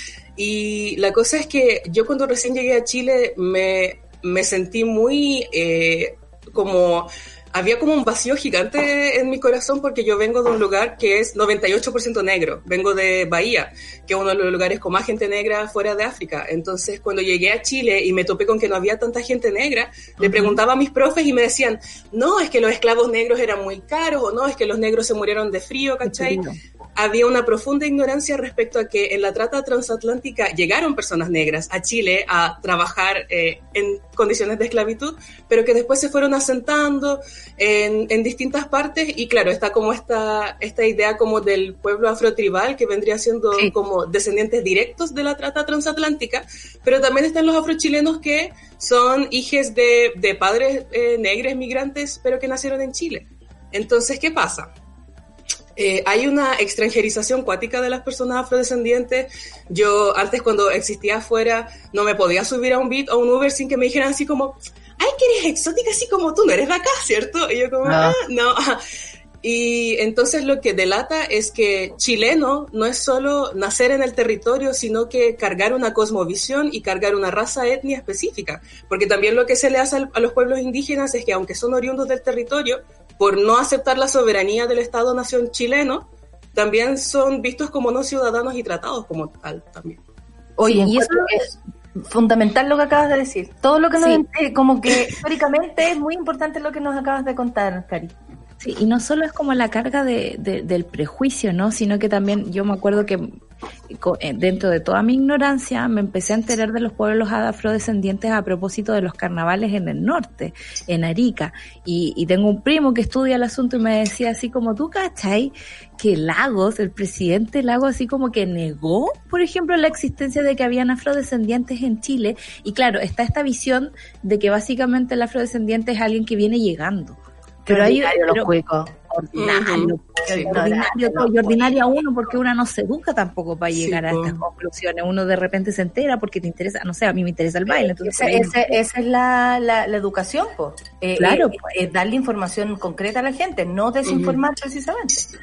Y la cosa es que yo cuando recién llegué a Chile me, me sentí muy eh, como había como un vacío gigante en mi corazón porque yo vengo de un lugar que es 98% negro. Vengo de Bahía, que es uno de los lugares con más gente negra fuera de África. Entonces, cuando llegué a Chile y me topé con que no había tanta gente negra, le preguntaba a mis profes y me decían, no, es que los esclavos negros eran muy caros, o no, es que los negros se murieron de frío, ¿cachai? Había una profunda ignorancia respecto a que en la trata transatlántica llegaron personas negras a Chile a trabajar eh, en condiciones de esclavitud, pero que después se fueron asentando en, en, distintas partes y claro, está como esta, esta idea como del pueblo afrotribal que vendría siendo como descendientes directos de la trata transatlántica, pero también están los afrochilenos que son hijos de, de padres eh, negros migrantes, pero que nacieron en Chile. Entonces, ¿qué pasa? Eh, hay una extranjerización cuática de las personas afrodescendientes. Yo antes cuando existía afuera no me podía subir a un beat o un Uber sin que me dijeran así como, ay, que eres exótica así como tú, no eres de acá, ¿cierto? Y yo como, ah, no. Y entonces lo que delata es que chileno no es solo nacer en el territorio, sino que cargar una cosmovisión y cargar una raza etnia específica. Porque también lo que se le hace a los pueblos indígenas es que aunque son oriundos del territorio, por no aceptar la soberanía del Estado-nación chileno, también son vistos como no ciudadanos y tratados como tal también. Oye, y eso es fundamental lo que acabas de decir. Todo lo que nos, como que históricamente es muy importante lo que nos acabas de contar, Cari. Y no solo es como la carga de, del prejuicio, ¿no? Sino que también yo me acuerdo que eh, dentro de toda mi ignorancia me empecé a enterar de los pueblos afrodescendientes a propósito de los carnavales en el norte, en Arica. Y, tengo un primo que estudia el asunto y me decía así como, ¿tú cachai? Que Lagos, el presidente Lagos, así como que negó, por ejemplo, la existencia de que habían afrodescendientes en Chile. Y claro, está esta visión de que básicamente el afrodescendiente es alguien que viene llegando. Pero ahí los cuecos ordinario, y ordinaria uno porque uno no se educa tampoco para llegar a estas conclusiones. Uno de repente se entera porque te interesa, no sé, a mí me interesa el baile. Entonces, esa, esa es la, la, educación, pues. claro. Eh, darle información concreta a la gente, no desinformar precisamente.